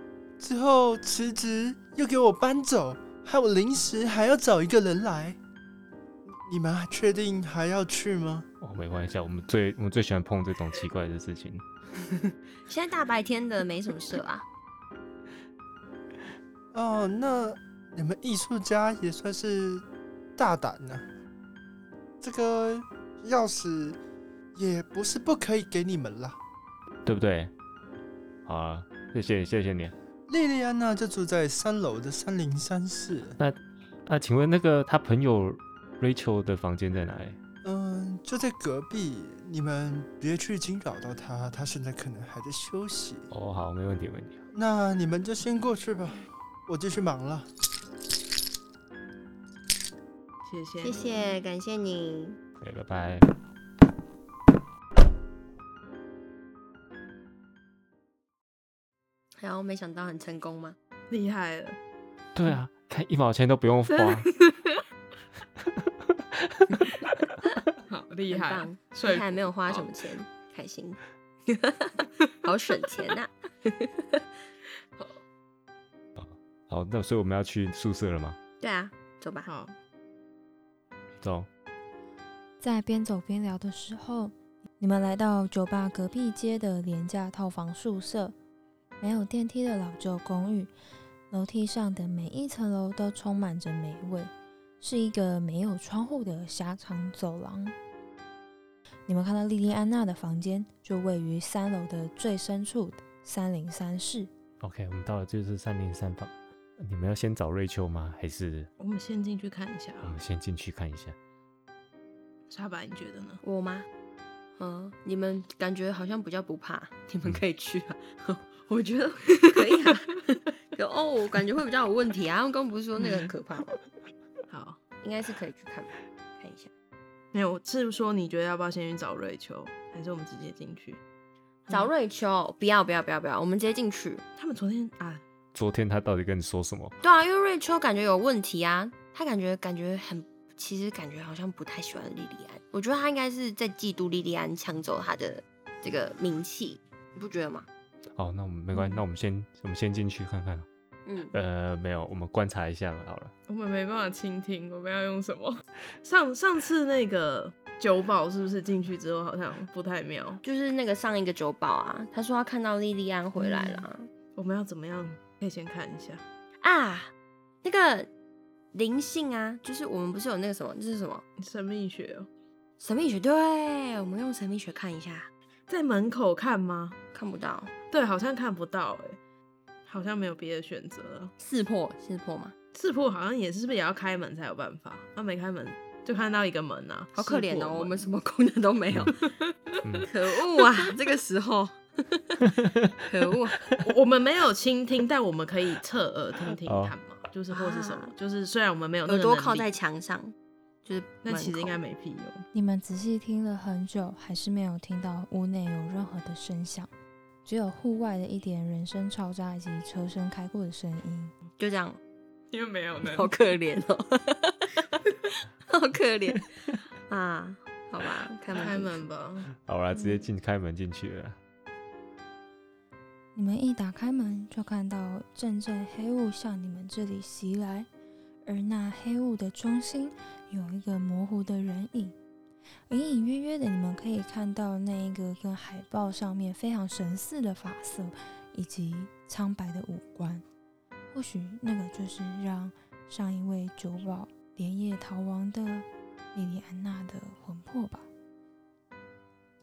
之后辞职，又给我搬走，害我临时还要找一个人来。你们还确定还要去吗？哦，没关系啊，我们最我们最喜欢碰这种奇怪的事情。现在大白天的没什么事啊。哦，那你们艺术家也算是大胆呢、这个钥匙也不是不可以给你们啦。对不对？好啊，谢谢谢谢你。莉莉安娜就住在三楼的三零三室，那、请问那个他朋友 Rachel 的房间在哪里？嗯，就在隔壁。你们别去惊扰到她，她现在可能还在休息。哦，好，没问题没问题。那你们就先过去吧，我继续忙了。谢谢，谢。谢，感谢你。 OK，拜哎拜。然后没想到很成功吗？厉害了，对啊，看一毛钱都不用花。好厉很害棒，，说你还服没有花什好么钱，开心， 好省钱啊呐、 好，那所以我们要去宿舍了吗？对啊，走吧。好，走。在边走边聊的时候，你们来到酒吧隔壁街的廉价套房宿舍，没有电梯的老旧公寓，楼梯上的每一层楼都充满着霉味，是一个没有窗户的狭长走廊。你们看到莉莉安娜的房间就位于三楼的最深处三零三室。 OK，我们到了就是三零三房，你们要先找瑞秋吗？还是我们先进去看一下啊我们先进去看一下？沙白，你觉得呢？我吗？嗯，你们感觉好像比较不怕， 你们可以去啊。 我觉得可以啊。可哦，我感觉会比较有问题啊。他们刚不是说那个很可怕吗？好，应该是可以去看吧，看一下。没有，是说你觉得要不要先去找瑞秋，还是我们直接进去？找瑞秋，不要不要不要不要，我们直接进去。他们昨天啊，昨天他到底跟你说什么？对啊，因为瑞秋感觉有问题啊，她感觉感觉很，其实感觉好像不太喜欢莉莉安。我觉得她应该是在嫉妒莉莉安抢走她的这个名气，你不觉得吗？哦，那我们没关系，那我们先我们先进去看看。嗯，呃，没有，我们观察一下好了。嗯我们没办法倾听，我们要用什么？上上次那个酒保是不是进去之后好像不太妙？就是那个上一个酒保啊，他说他看到莉莉安回来了、我们要怎么样？可以先看一下。啊，那个灵性啊，就是我们不是有那个什么，就是什么神秘学、哦，神秘学？对，我们用神秘学看一下，在门口看吗？看不到，对，好像看不到哎、好像没有别的选择了。识破识破吗？刺破好像也是，是不是也要开门才有办法？那、没开门就看到一个门啊，好可怜刺破哦，我门们什么功能都没 有， 嗯可恶啊！这个时候，可恶啊，我我们没有倾听，但我们可以侧耳听听哦看嘛，就是或是什么啊，就是虽然我们没有那耳个朵能靠力在，墙上，就是但其实应该门口没屁用。你们仔细听了很久，还是没有听到屋内有任何的声响，只有户外的一点人声嘈杂以及车声开过的声音。就这样，因为没有能好可怜哦， 好可怜啊！好吧，开门开进去门吧，好啦，直接进开门进去了。你们一打开门，就看到阵阵黑雾向你们这里袭来，而那黑雾的中心有一个模糊的人影，隐隐约约的，你们可以看到那一个跟海报上面非常神似的发色，以及苍白的五官。或许那个就是让上一位酒保连夜逃亡的莉莉安娜的魂魄吧。